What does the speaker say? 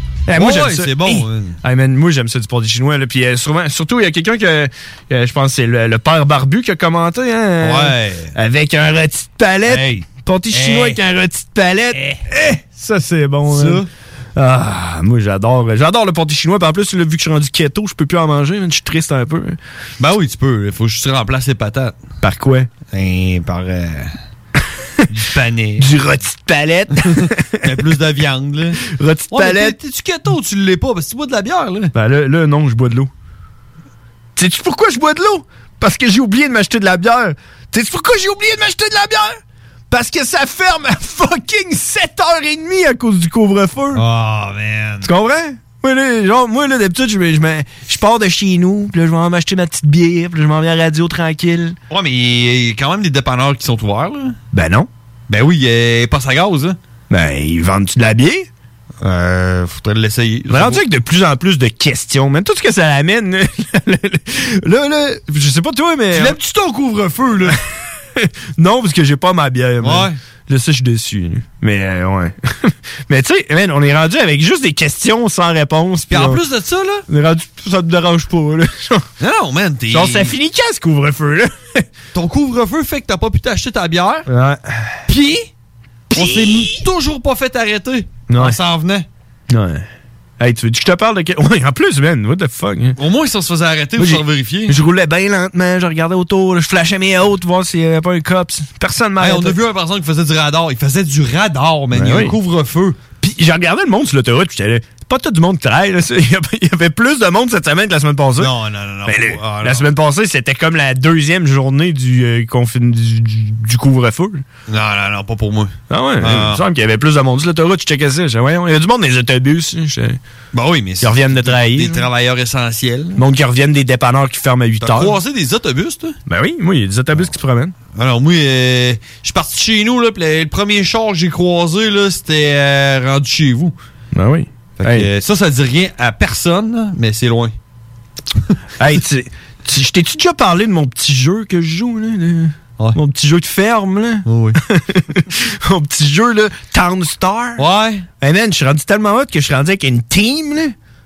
moi, Ouais, j'aime ouais, ça. c'est bon, Hey. ouais. Hey, man, moi, j'aime ça du pâté chinois. Là. Puis, euh, souvent- surtout, il y a quelqu'un que euh, je pense que c'est le, le père Barbu qui a commenté. Hein, Ouais. Avec un rôti de palette. Hey. Eh. Pâté chinois avec un rôti de palette. Eh, ça, c'est bon. Ça. man. Ah, moi, j'adore. J'adore le pâté chinois. Puis en plus, là, vu que je suis rendu keto, je peux plus en manger. man. Je suis triste un peu. hein. Ben oui, tu peux. Il faut juste remplacer les patates. Par quoi? Et par euh, du panais. Du rôti de palette. Mais plus de viande, là. rôti de Ouais, mais palette. t'es- T'es-tu keto ou tu l'es pas? Parce que tu bois de la bière, là. Ben là, là, non, je bois de l'eau. Sais-tu pourquoi je bois de l'eau? Parce que j'ai oublié de m'acheter de la bière. Sais-tu pourquoi j'ai oublié de m'acheter de la bière? Parce que ça ferme à fucking 7h30 à cause du couvre-feu. Oh, man. Tu comprends? Moi, là, genre, moi, là, d'habitude, je, me- je me- je pars de chez nous, puis là, je vais m'acheter ma petite bière, puis là, je m'en viens à la radio tranquille. Ouais, mais il y a quand même des dépanneurs qui sont ouverts, là. Ben non. Ben oui, il passe à gaz, hein. Ben, ils vendent-tu de la bière? Euh, faudrait l'essayer. On est rendu avec de plus en plus de questions, même tout ce que ça amène. Là, là, là, je sais pas toi, mais... Tu lèves-tu ton couvre-feu, là? non, parce que j'ai pas ma bière. man. Ouais. Là, ça, je suis déçu. là. Mais, euh, ouais. mais, tu sais, man, on est rendu avec juste des questions sans réponse. Puis en on- plus de ça, là. On est rendu, ça me dérange pas, là. Genre, Non, non, man, t'es. genre, ça finit quand ce couvre-feu, là? Ton couvre-feu fait que t'as pas pu t'acheter ta bière. ouais. Puis, on s'est toujours pas fait arrêter. Non. On s'en Ah, venait. Ouais. Hey, tu veux que je te parle de. que- Ouais, en plus, man, what the fuck? hein? Au moins, si on se faisait arrêter, Moi, vous j'ai- s'en vérifier. Je roulais bien lentement, je regardais autour, là, je flashais mes hautes, voir s'il n'y avait pas un cops. Personne m'a Hey, on a vu un personne qui faisait du radar. Il faisait du radar, man. Ben il y a oui. un couvre-feu. Puis j'ai regardé le monde sur l'autoroute, puis j'étais là, c'est pas tout du monde qui travaille, là. ça. Il y avait- il y avait plus de monde cette semaine que la semaine passée. Non, Oh, non, non, non. Ben, le- Ah, la non. semaine passée, c'était comme la deuxième journée du, euh, confine- du, du- du couvre-feu. non, non, non, pas pour moi. Ah ouais, Ah. il me semble qu'il y avait plus de monde sur l'autoroute, je checkais ça. Je disais, voyons, il y a du monde dans les autobus. hein. Je disais, Ben oui, mais Ils c'est reviennent de travailler. des là. travailleurs essentiels. monde qui reviennent des dépanneurs qui ferment à 8 T'as heures. croisé des autobus, toi? Ben oui, moi, il y a des autobus qui se promènent. Alors, moi, euh, je suis parti de chez nous, là, pis le, le premier char que j'ai croisé, là, c'était euh, rendu chez vous. Ben oui. Fait que, Hey. euh, ça, ça dit rien à personne, là, mais c'est loin. Hey, tu, tu- je t'ai-tu déjà parlé de mon petit jeu que je joue, là? le- Ouais. Mon petit jeu de ferme, là? oui. mon petit jeu, là, Town Star? ouais. Hey man, je suis rendu tellement hot que je suis rendu avec une team, là.